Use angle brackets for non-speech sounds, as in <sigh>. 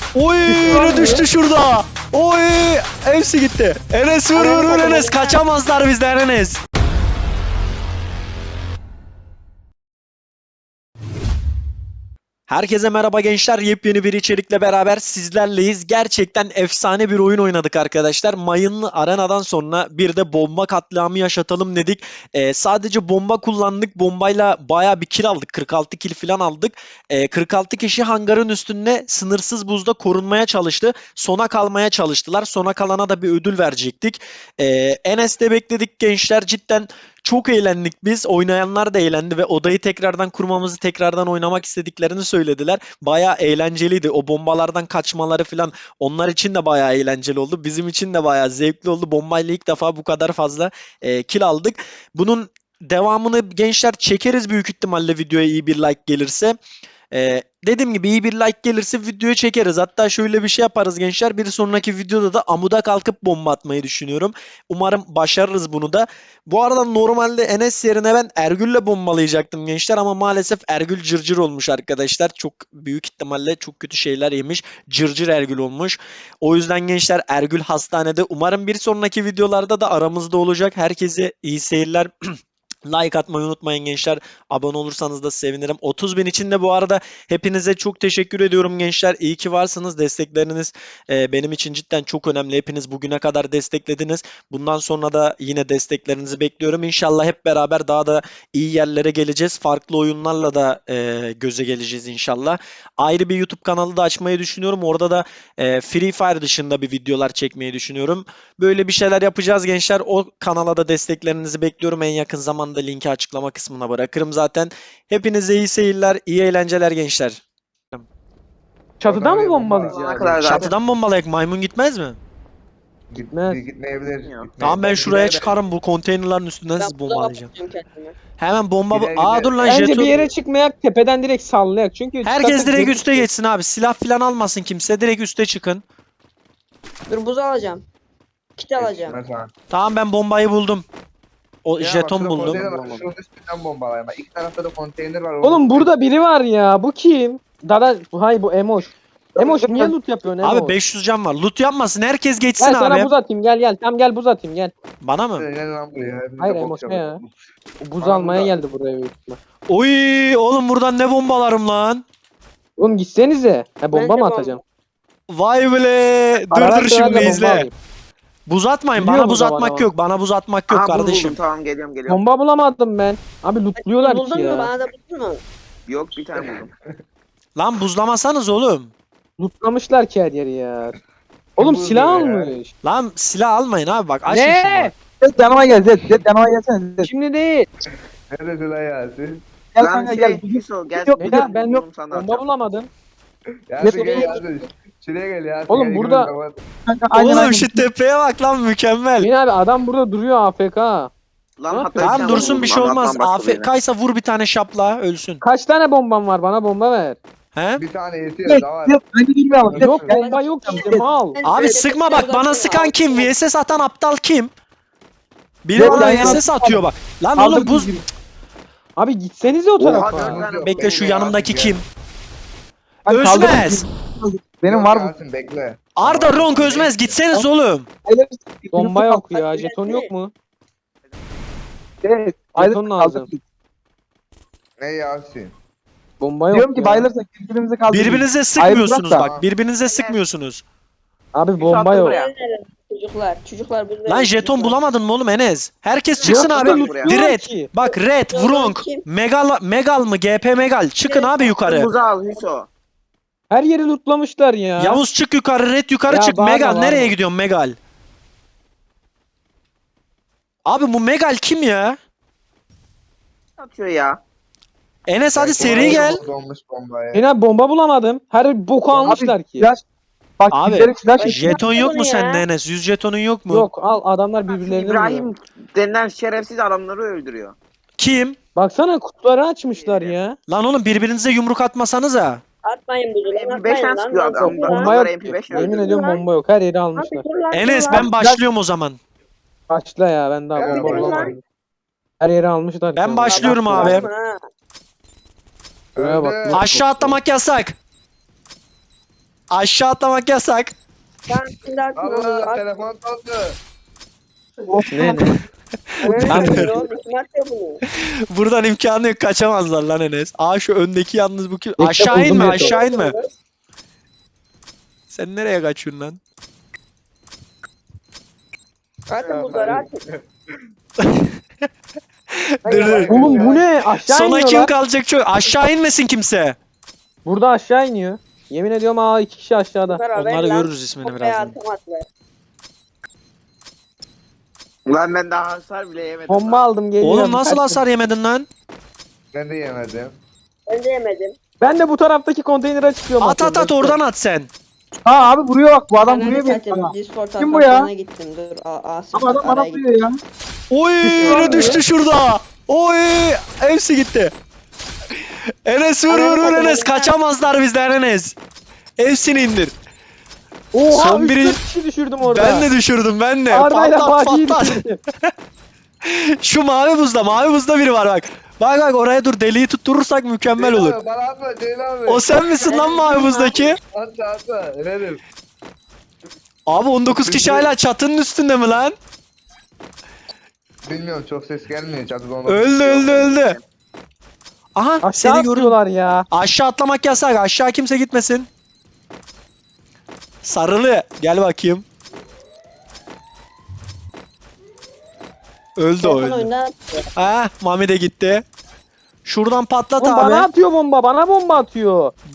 Oy ne düştü şurada. Oy hepsi gitti. Enes vur vur vur Enes kaçamazlar bizden Enes. Herkese merhaba gençler. Yepyeni bir içerikle beraber sizlerleyiz. Gerçekten efsane bir oyun oynadık arkadaşlar. Mayınlı arenadan sonra bir de bomba katliamı yaşatalım dedik. Ee, sadece bomba kullandık. Bombayla baya bir kill aldık. 46 kill falan aldık. Ee, 46 kişi hangarın üstünde sınırsız buzda korunmaya çalıştı. Sona kalmaya çalıştılar. Sona kalana da bir ödül verecektik. Ee, Enes'te bekledik gençler. Cidden çok eğlendik biz. Oynayanlar da eğlendi ve odayı tekrardan kurmamızı, tekrardan oynamak istediklerini söylediler. Bayağı eğlenceliydi. O bombalardan kaçmaları falan onlar için de bayağı eğlenceli oldu. Bizim için de bayağı zevkli oldu. Bombayla ilk defa bu kadar fazla e, kill aldık. Bunun devamını gençler çekeriz büyük ihtimalle videoya iyi bir like gelirse. Ee, dediğim gibi iyi bir like gelirse videoyu çekeriz. Hatta şöyle bir şey yaparız gençler. Bir sonraki videoda da amuda kalkıp bomba atmayı düşünüyorum. Umarım başarırız bunu da. Bu arada normalde Enes yerine ben Ergül'le bombalayacaktım gençler ama maalesef Ergül cırcır olmuş arkadaşlar. Çok büyük ihtimalle çok kötü şeyler yemiş. Cırcır Ergül olmuş. O yüzden gençler Ergül hastanede. Umarım bir sonraki videolarda da aramızda olacak. Herkese iyi seyirler. <clears throat> Like atmayı unutmayın gençler. Abone olursanız da sevinirim. 30 bin için de bu arada hepinize çok teşekkür ediyorum gençler. İyi ki varsınız. Destekleriniz e, benim için cidden çok önemli. Hepiniz bugüne kadar desteklediniz. Bundan sonra da yine desteklerinizi bekliyorum. İnşallah hep beraber daha da iyi yerlere geleceğiz. Farklı oyunlarla da e, göze geleceğiz inşallah. Ayrı bir YouTube kanalı da açmayı düşünüyorum. Orada da e, Free Fire dışında bir videolar çekmeyi düşünüyorum. Böyle bir şeyler yapacağız gençler. O kanala da desteklerinizi bekliyorum. En yakın zamanda linki açıklama kısmına bırakırım zaten. Hepinize iyi seyirler, iyi eğlenceler gençler. Çatıdan mı bombalayacağız? kadar zaten. Çatıdan bombalayak maymun gitmez mi? Gitmez. Gitmez. Gitmeyebilir. Tamam ben şuraya çıkarım bu konteynerların üstünden siz bombalayacağım. Hemen bomba... Gider Aa gider. dur lan Bence jeton. bir yere çıkmayak tepeden direkt sallayak. Çünkü Herkes zaten direkt üste geçsin abi. Silah falan almasın kimse. Direkt üste çıkın. Dur buz alacağım. Kit alacağım. Mesela. Tamam ben bombayı buldum. O Ya bak, jeton şurada buldum. konteyner var, Şunun üstünden bombalayma. İki tarafta da konteyner var. Oğlum burada biri var ya. Bu kim? Dada hay bu Emoş. Emoş niye loot yapıyorsun Emoş? Abi 500 can var. Loot yapmasın. Herkes geçsin Gel sana abi. buz atayım gel gel. Tam gel buz atayım gel. Bana mı? Gel lan buraya. Hayır, Emoş ne yapıyoruz. O buz Bana almaya burada- geldi buraya büyük ihtimal. Oy oğlum buradan ne bombalarım lan. Oğlum gitsenize. Ha bomba Ben de mı bomba- atacağım? Vay bile. Dur dur şimdi bomba izle. alayım. Buz atmayın. Biliyor Bana mu buz atmak bana? yok. Bana buz atmak yok Aha, buz kardeşim. buldum, tamam geliyorum geliyorum. Bomba bulamadım ben. Abi lootluyorlar Buldun ki mu? ya. Bana da buldun mu? Yok bir tane buldum. <laughs> Lan buzlamasanız oğlum. Lootlamışlar ki her yeri ya. Oğlum Kim silah almış. Lan silah almayın abi bak. Açın Ne? Zed yanıma gel Zed. Zed yanıma gelsene Zed. Şimdi değil. Nerede lan Yasin? Gel Lan kanka şey, gel. Hüso gel. Yok, ben yok. sana Bomba bulamadım. Yasin gel Yasin. Şuraya gel Yasin. Oğlum gel, burada- kapat. Kanka aynen Oğlum aynen. şu tepeye bak lan mükemmel. Yine abi adam burada duruyor AFK. Lan Ne hatta yapıyorsun? bir Tamam dursun bir şey olmaz. AFK'ysa vur bir tane şapla ölsün. Kaç tane bomban var? Bana bomba ver. He? Bir tane yetiyor daha var. Zed. Bence durmayalım. Yok gel. bomba yok işte mal. Abi sıkma bak bana sıkan kim? VSS atan aptal kim? Biri Yok, bana VSS atıyor bak. Lan oğlum buz... bizi. Abi gitsenize o Oha, tarafa. dört tane Bekle şu yanımdaki gel. kim? Kaldır Özmez. bizi. Benim var bu. Yasin bekle. Arda Ronk Özmez gitseniz oğlum. Bomba yok ya. Jeton yok mu? Evet. Jeton lazım. Ne Yasin? Bomba yok Diyorum ki ya. bayılırsak birbirimize kaldırırız. Birbirinize sıkmıyorsunuz bak. Birbirinize sıkmıyorsunuz. Abi bomba yok. Çocuklar, çocuklar burada. Lan jeton bulamadın mı oğlum Enes? Herkes çıksın Yok abi. buraya. Direkt. ki. Bak Red, Yok, kim? Megal, Megal mı? GP Megal. Çıkın abi yukarı. Buzu al Hüso. Her yeri lootlamışlar ya. Yavuz çık yukarı, Red yukarı Ya çık. bağırma, Megal bağırma. nereye gidiyorsun Megal? Abi bu Megal kim ya? Atıyor ya. Enes hadi seri gel. Bombaya. Yine bomba bulamadım. Her boku almışlar ki. Flash. Bak Abi, flash Jeton yok mu ya. sende Enes? 100 jetonun yok mu? Yok al adamlar birbirlerini vuruyor. İbrahim denilen şerefsiz adamları öldürüyor. Kim? Baksana kutuları açmışlar ya. Lan oğlum birbirinize yumruk atmasanıza. Atmayın buzu. lan, MP5 atmayın tane lan, sıkıyor lan, adam. dur Bomba lan. Bunlar yok. MP5 Yemin öldürüyor. ediyorum bomba yok. Her yeri almışlar. Enes ben başlıyorum o zaman. Başla ya ben daha bomba lan. bulamadım. Her yeri almışlar. Ben başlıyorum abi. Şuraya bak. Öldü. Aşağı atlamak yasak. Aşağı atlamak yasak. Ben şimdi atma. Allah telefon doldu. Ne ne? Ben? Buradan imkanı yok kaçamazlar lan Enes. Aa şu öndeki yalnız bu kim? Aşağı inme aşağı inme. Sen nereye kaçıyorsun lan? Atın buzları atın. Dur dur. Oğlum bu ne? Aşağı Sona kim iniyorlar. kalacak çok? Aşağı inmesin kimse. Burada aşağı iniyor. Yemin ediyorum aa iki kişi aşağıda. Onları lan. görürüz ismini birazdan. Atamadılar. Lan ben daha hasar bile yemedim. Bomba lan. aldım geliyor. Oğlum nasıl Kaçtım. hasar yemedin lan? Ben de yemedim. Ben de yemedim. Ben de bu taraftaki konteynere çıkıyorum. At at at oradan at sen. Ha abi vuruyor bak bu adam vuruyor zaten sana. Discord Kim bu ya? gittim. Dur. A- Asım Ama adam bana vuruyor ya. Oy ne düştü şurada. Oy hepsi gitti. Enes vur vur vur Enes kaçamazlar bizden Enes. Hepsini indir. Oha Son Son biri- kişi düşürdüm orada. Ben de düşürdüm ben de. Arda'yla Patlat Fatih'i patlat. düşürdüm. <laughs> Şu mavi buzda mavi buzda biri var bak. Bak bak oraya dur deliği tutturursak mükemmel olur. Abi, Bana atma Ceylan abi. O sen misin lan mavi buzdaki? Atma atma. Verim. Abi 19 kişi hala çatının üstünde mi lan? Bilmiyorum çok ses gelmiyor çatıda olmak. Öldü öldü öldü. Aha Aşağı seni görüyorum. atıyorlar ya. Aşağı atlamak yasak. Aşağı kimse gitmesin. Sarılı gel bakayım. Öldü o öldü. Ha Mami de gitti. Şuradan patlat Oğlum abi. bana atıyor bomba. Bana bomba atıyor.